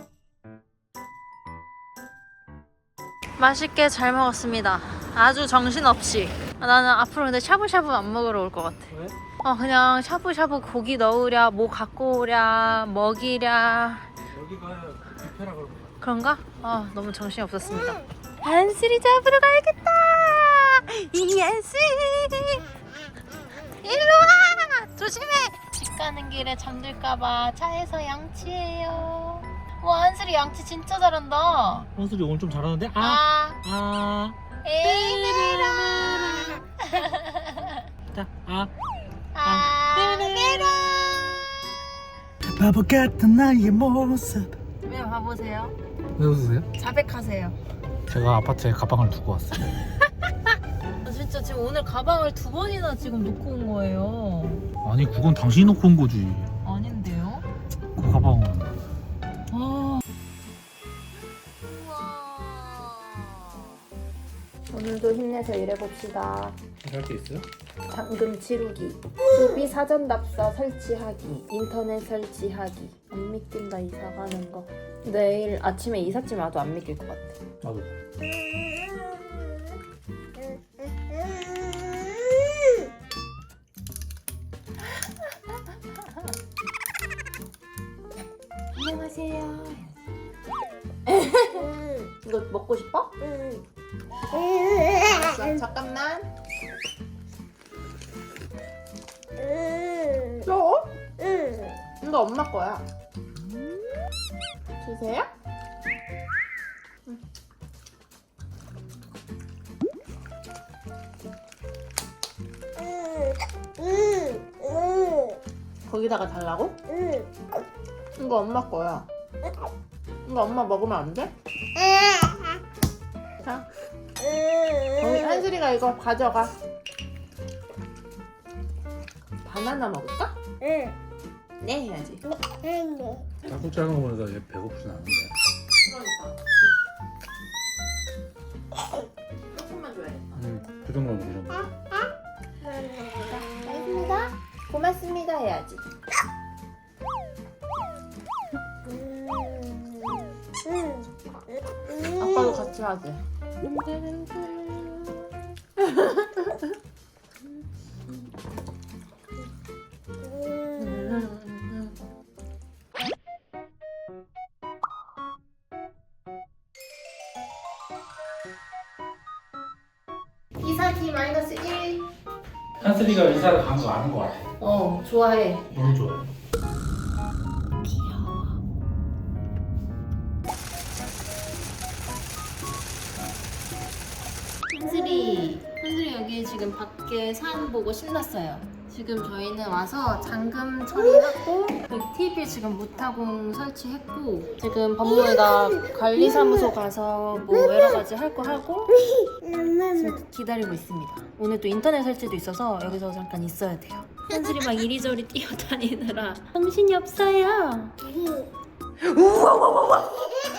맛있게 잘 먹었습니다. 아주 정신없이. 아, 나는 앞으로 근데 샤브샤브 안 먹으러 올 것 같아. 왜? 어 그냥 샤브샤브 고기 넣으랴 뭐 갖고 오랴 먹이랴 여기가 뷔페라 그러고 그런가? 아 너무 정신이 없었습니다 한슬이 잡으러 가야겠다 이 한슬 일로 와 조심해 집 가는 길에 잠들까봐 차에서 양치해요 와 한슬이 양치 진짜 잘한다 원슬이 오늘 좀 잘하는데? 아! 아 아! 에이메라 자, 아! 아 메라 바보 같은 나의 모습 왜 봐보세요 왜 웃으세요? 자백하세요 제가 아파트에 가방을 두고 왔어요 아, 진짜 지금 오늘 가방을 두 번이나 지금 놓고 온 거예요. 아니 그건 당신이 놓고 온 거지 아닌데요? 그 가방은 오늘도 힘내서 일해봅시다. 할게 있어요? 잔금 치르기, 수비 사전 답사 설치하기, 인터넷 설치하기. 안 믿긴다 이사 가는 거. 내일 아침에 이삿짐 와도 안 믿길 것 같아. 나도. 안녕하세요. 이거 먹고 싶어? 알 았어, 잠깐만. 줘? 이거 엄마 거야. 주세요. 거기다가 달라고? 이거 엄마 거야. 이거 엄마 먹으면 안 돼? 자, 거기 한슬이가 이거 가져가. 바나나 먹을까? 네 해야지. 자꾸 작은 거 보니까 얘 배고프진 않은데. 그러니까. 조금만 줘야겠다. 응. 그 정도면 그 정도. 알겠습니다. 고맙습니다 해야지. 아빠도 같이 하지. 이사기 마이너스 1. 한슬이가 이사를 간 거 아는 거 같아. 어, 좋아해. 너무 좋아해. 밖에 산 보고 신났어요. 지금 저희는 와서 잠금 처리하고 TV 지금 무타공 설치했고 지금 법무에다 관리사무소 가서 뭐 여러 가지 할 거 하고 지금 기다리고 있습니다. 오늘 또 인터넷 설치도 있어서 여기서 잠깐 있어야 돼요. 한슬이 막 이리저리 뛰어다니느라 정신이 없어요.